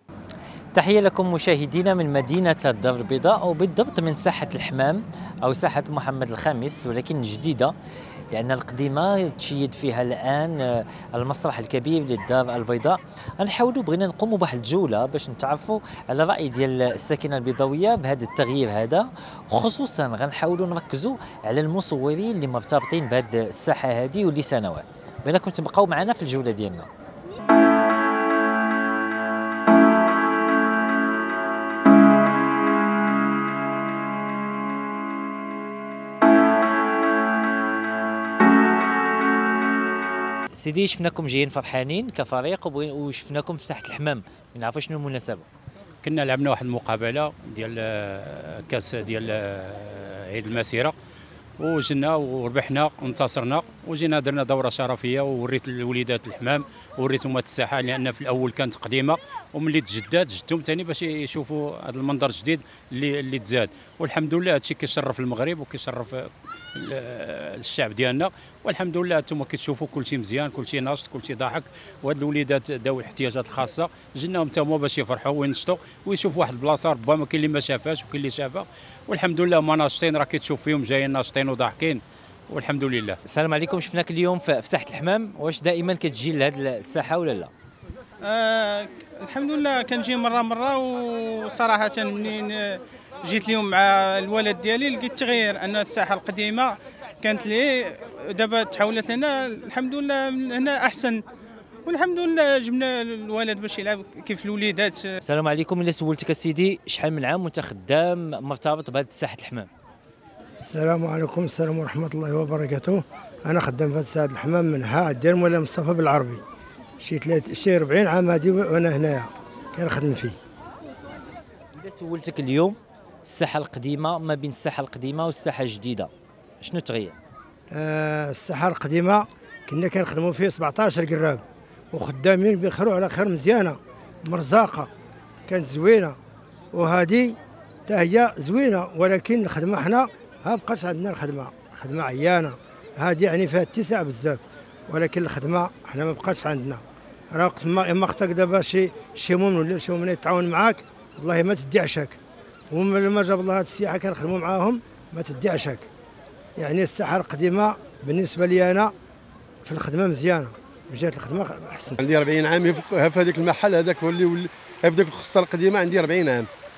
تحية لكم مشاهدينا من مدينة الدار البيضاء وبالضبط من ساحة الحمام أو ساحة محمد الخامس ولكن جديدة. لأن القديمة تشيد فيها الآن المسرح الكبير للدار البيضاء. غنحاولوا بغينا نقوموا بواحد الجولة باش نتعرفوا على الرأي ديال الساكنة البيضاوية بهذا التغيير هذا. خصوصا غنحاولوا نركزوا على المصورين اللي مرتبطين بهذه الساحة هذه ولي سنوات. بينكم تبقاو معنا في الجولة ديالنا. سيدي شفناكم جايين فرحانين كفريق وشفناكم في ساحة الحمام. نعرفوا شنو المناسبة. كنا لعبنا واحد المقابلة ديال آه، كاس ديال آه، عيد المسيرة. وجينا وربحنا وانتصرنا وجينا درنا دورة شرفية ووريت الوليدات الحمام وريتهم الساحة لأن في الأول كانت قديمة وملي تجدات جدتهم ثاني باش يشوفوا هذا المنظر الجديد اللي اللي تزاد. والحمد لله هادشي كيشرف المغرب وكيشرف الشعب ديالنا. والحمد لله أنتم كتشوفوا كل شيء مزيان كل شيء ناشط كل شيء ضاحك. وهاد الوليدات ذوي الاحتياجات الخاصة. جيناهم حتى هما باش يفرحوا وينشطوا ويشوفوا واحد البلاصة ربما كاين اللي ما شافهاش وكاين اللي شافها. والحمد لله هما ناشطين راه كتشوف فيهم جايين ناشطين. وضاحكين والحمد لله. السلام عليكم. شفناك اليوم في ساحه الحمام. واش دائما كتجي لهذه الساحة ولا لا؟ آه الحمد لله كنجي مرة مرة وصراحة منين جيت اليوم مع الولد ديالي لقيت تغيير. أن الساحة القديمة كانت لي دابا تحولت لنا الحمد لله من هنا أحسن. والحمد لله جبنا الولد باش يلعب كيف الوليدات. السلام عليكم. إلا سولتك اسيدي شحال من عام وأنت خدام مرتبط بهذه ساحه الحمام؟ السلام عليكم. السلام ورحمة الله وبركاته. أنا خدام في ساحه الحمام من ها دير مولاي مصطفى بالعربي. شي ثلاث شي 40 عام هادي وأنا هنايا. كنخدم فيه. إذا سولتك اليوم الساحة القديمة ما بين الساحة القديمة والساحة الجديدة شنو تغير؟ آه الساحة القديمة كنا كنخدموا فيه 17 قراب وخدامين بخير على خير مزيانة مرزاقة كانت زوينة. وهذه حتى هي زوينة ولكن الخدمة حنا ها بقاش عندنا الخدمة الخدمه عيانة. هذه يعني فيها اتساع بزاف ولكن الخدمة حنا ما بقاتش عندنا. راه ما اما أختك دابا شي شي مؤمن ولا شي مؤمن يتعاون معاك والله ما تدي عشاك. ومن جاب الله هاد السياحه كنخدموا معاهم ما تدي عشاك. يعني الساحه القديمه بالنسبة لي أنا في الخدمة مزيانة. من جهة الخدمة أحسن. عندي 40 عام في هذاك المحل هذاك هو اللي في ذاك الخصه القديمة عندي 40 عام.